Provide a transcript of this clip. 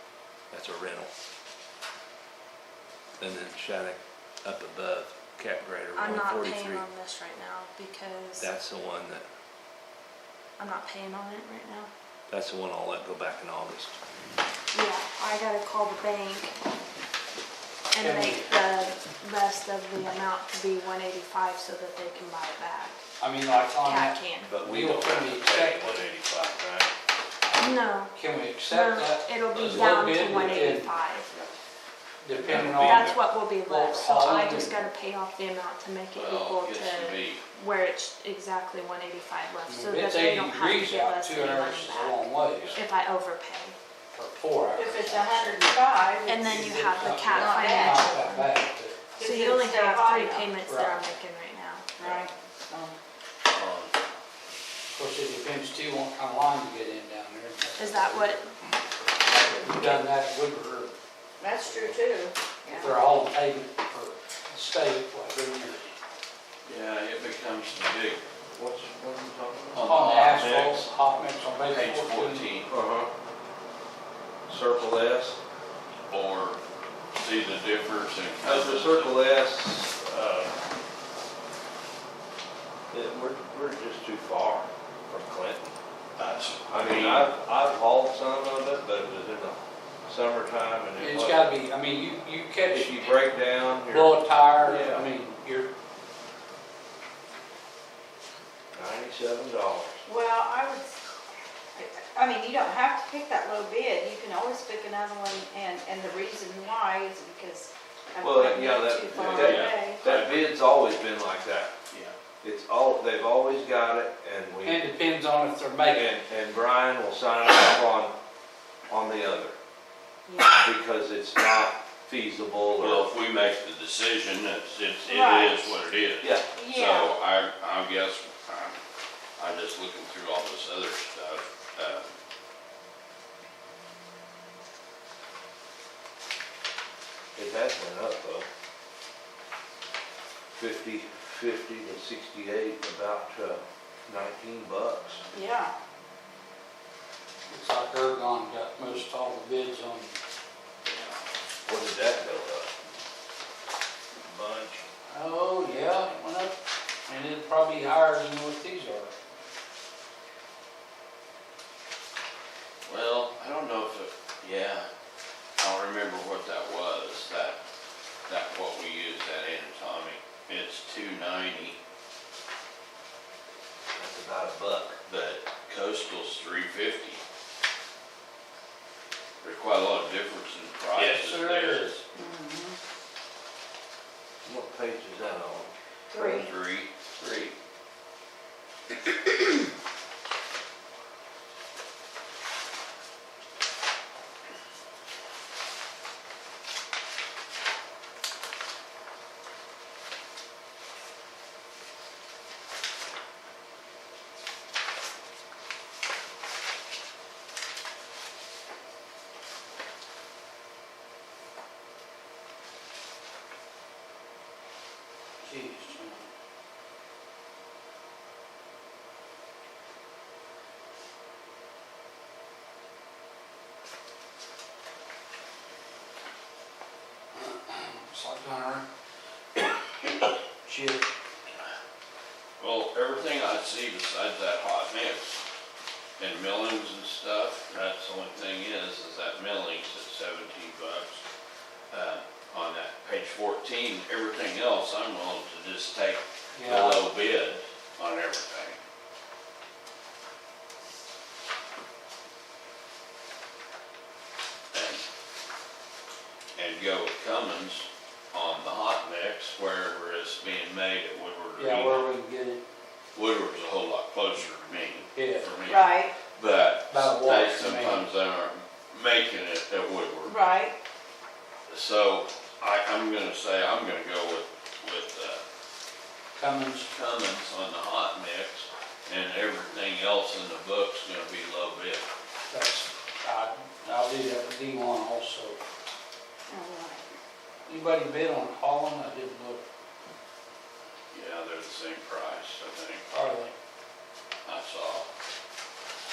That's a rental. And then Shattuck up above, Cap Grader, I'm one not paying forty-three. on this right now because That's the one that, I'm not paying on it right now. that's the one I'll let go back in August. Yeah, I gotta call the bank and And- make the rest of the amount to be one eighty-five so that they can buy it back. I mean, like on Cat that, can't. But we You'll don't have pay to pay check. one eighty-five, right? No, can we accept no, that it'll Those be little down bit to we one did. eighty-five. depending Well, on, That's what will be left, so Well, I um, just gotta pay off the amount to make it Well, equal it should to be, where it's exactly one eighty-five left, so if that it's they eighty don't have to degrees give out, us two any money hours back is a long ways, if I overpay. or four hours. If it's a hundred and five. And then you have the cat Not bad. financial. that bad, So you only have three payments that I'm Right. making right now. Right. um, but of course, it depends too on what kind of line you get in down there. Is that what, We've done that at Woodward, That's true too. they're all paid for the state, like, every year. Yeah, it becomes the big, what's, what are you talking about? On the asphalt, mix, hot mix on Page base fourteen. fourteen, uh-huh. Circle S, or see the difference in. as the circle S, uh, it, we're, we're just too far from Clinton. That's, I mean, I've, I've hauled some of it, but it was in the summertime and it It's was, gotta be, I mean, you, you catch, if you break down, you're blow a tire, Yeah. I mean, you're, ninety-seven dollars. Well, I would, I mean, you don't have to pick that low bid, you can always pick another one, and, and the reason why is because I'm Well, putting yeah, it that- too far yeah. away. That bid's always been like that. yeah, It's all, they've always got it and we, it depends on if they're making. and, and Brian will sign off on, on the other Yeah. because it's not feasible well, or, if we make the decision, it's, it's, it Right. is what it is. yeah. So Yeah, I, I guess, I'm, I'm just looking through all this other stuff, uh. It has went up though. Fifty, fifty to sixty-eight, about uh, nineteen bucks. yeah, It's like Ergon got most all the bids on, What did that go up? Bunch. oh, yeah, it went up, and it probably higher than what these are. Well, I don't know if it, yeah, I don't remember what that was, that, that what we used, that anatomy. It's two ninety, That's about a buck. but coastal's three fifty. There's quite a lot of difference in prices Sure there. is. What page is that on? three. Three, three. Jeez, It's like Hunter. Shit. Well, everything I see besides that hot mix and millings and stuff, that's the only thing is, is that millings at seventeen bucks. Uh, on that page fourteen, everything else, I'm willing to just take the Yeah. low bid on everything. And, and go with Cummins on the hot mix wherever it's being made at Woodward Arena. Yeah, where we can get it, Woodward's a whole lot closer to me, yeah, for me. Right, But About a walk they for me. sometimes aren't making it at Woodward. right, So I, I'm gonna say, I'm gonna go with, with Cummins, uh, Cummins on the hot mix and everything else in the book's gonna be low bid. that's, I, I'll do that with D1 also. Oh, all Anybody bid on Holland? I didn't look, Yeah, they're the same price, I think. hardly. I saw